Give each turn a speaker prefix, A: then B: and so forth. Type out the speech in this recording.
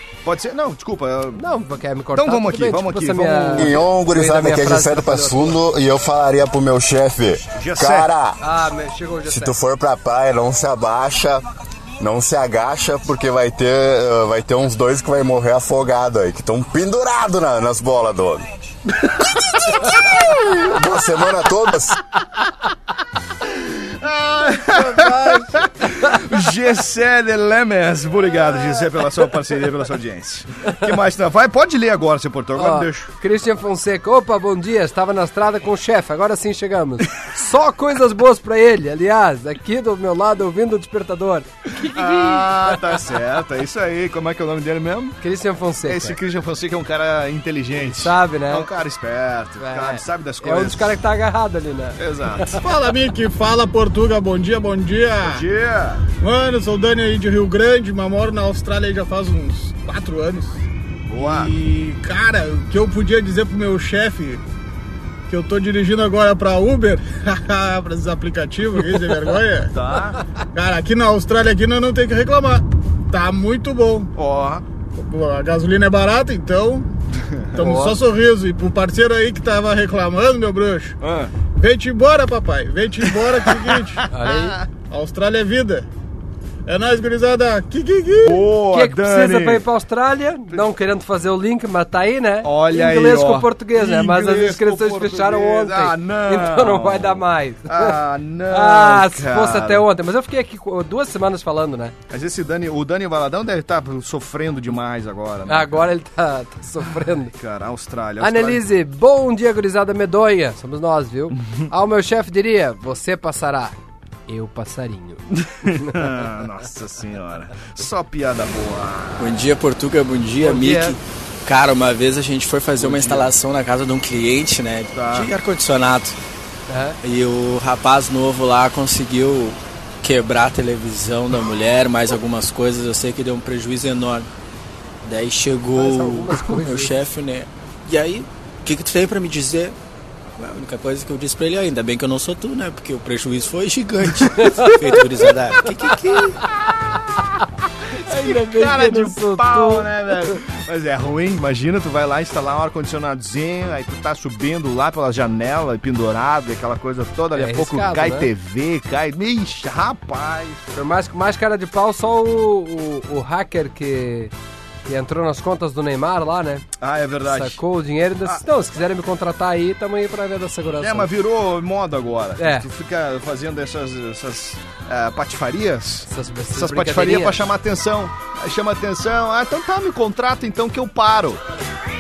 A: Pode ser? Não, desculpa. eu-
B: Não, quer me cortar?
A: Então vamos
B: Tudo
A: aqui,
B: bem,
A: vamos
B: desculpa
A: aqui,
B: essa
A: vamos-
B: minha-
C: Guion,
B: meio da
C: gurizada,
B: minha
C: aqui é
B: frase
C: Gessé do
B: que eu falei
C: Passundo e eu falaria pro meu chefe:
A: Gessé.
C: Cara,
B: Ah, me- chegou o
C: se
B: Gessé.
C: tu for pra praia, não se abaixa, não se agacha, porque vai ter, eh, vai ter uns dois que vai morrer afogado aí, que estão pendurados na- nas bolas do homem. Boa semana a todos.
A: Gessé de Lemes. Obrigado, Gessé, pela sua parceria, pela sua audiência. O que mais? Não? Vai, pode ler agora, seu portão. Agora
B: Ó,
A: deixa.
B: Christian Fonseca, opa, bom dia, estava na estrada com o chefe, agora sim chegamos. Só coisas boas pra ele, aliás, aqui do meu lado ouvindo o despertador.
A: Ah, tá certo. É isso aí. Como é que é o nome dele mesmo?
B: Christian Fonseca.
A: Esse Christian Fonseca é um cara inteligente.
B: Sabe, né?
A: É um cara esperto.
B: É.
A: cara que sabe das
B: É
A: coisas.
B: um dos caras que tá agarrado ali, né?
A: Exato.
D: Fala, Mick. Fala, Portuga. Bom dia, bom dia.
A: Dia.
D: Mano, sou o Dani aí de Rio Grande, mas moro na Austrália aí já faz uns 4 anos.
A: Boa.
D: E, cara, o que eu podia dizer pro meu chefe que eu tô dirigindo agora pra Uber, pra esses aplicativos aqui, sem vergonha.
A: Tá.
D: Cara, aqui na Austrália aqui nós não tem que reclamar. Tá muito bom.
A: Ó.
D: Pô, A gasolina é barata, então. Tamo só sorriso. E pro parceiro aí que tava reclamando, meu bruxo.
A: Ah.
D: Vem-te embora, papai. Vem-te embora, que é o seguinte.
B: Ah.
D: Austrália é vida. É nóis, gurizada. Kikiki.
B: O
A: Boa,
B: que é que precisa
A: Dani.
B: pra ir pra Austrália? Não querendo fazer o link, mas tá aí, né?
A: Olha aí,
B: Inglês
A: ó.
B: com português, né? Mas as
A: Inglês
B: inscrições
A: com português.
B: fecharam ontem.
A: Ah, não.
B: Então não vai dar mais.
A: Ah, não.
B: Ah, se fosse
A: cara.
B: até ontem. Mas eu fiquei aqui co- duas semanas falando, né?
A: Mas esse Dani, o Dani Valadão deve estar sofrendo demais agora, né?
B: Agora ele tá, tá sofrendo.
A: Cara,
B: Ah,
A: Austrália.
B: né,
A: Austrália.
B: Annelise, bom dia, gurizada medonha. Somos nós, viu? Ao meu chefe diria, você passará. Eu passarinho.
A: Ah, Nossa senhora. Só piada boa.
E: Bom dia, Portuga. Bom dia,
B: Bom
E: Mick.
B: dia.
E: Cara, uma vez a gente foi fazer uma instalação na casa de um cliente, né? De ar-condicionado. E o rapaz novo lá conseguiu quebrar a televisão da mulher, mais algumas coisas. Eu sei que deu um prejuízo enorme. Daí chegou o meu chefe, né? E aí, o que, que tu tem pra me dizer? A única coisa que eu disse pra ele, é, ainda bem que eu não sou tu, né? Porque o prejuízo foi gigante. Feito gurizada. "Ah, Que, que, que?
B: Ainda bem que eu não sou tu.
A: né, velho? Mas é ruim, imagina, tu vai lá instalar um ar-condicionadozinho, aí tu tá subindo lá pela janela, pendurado, e aquela coisa toda, daqui
B: É
A: a pouco
B: arriscado,
A: cai
B: né?
A: TV, cai. Ixi, rapaz!
B: Por mais, mais cara de pau, só o, o, o hacker que, que entrou nas contas do Neymar lá, né?
A: Ah, é verdade. Ah.
B: Sacou o dinheiro e disse, não, se quiserem me contratar aí, tamo aí pra ver da segurança.
A: É, mas virou moda agora.
B: É.
A: Tu fica fazendo essas, essas ah, patifarias.
B: Essas,
A: essas patifarias pra chamar atenção. Aí chama atenção, ah, então tá, me contrata então que eu paro.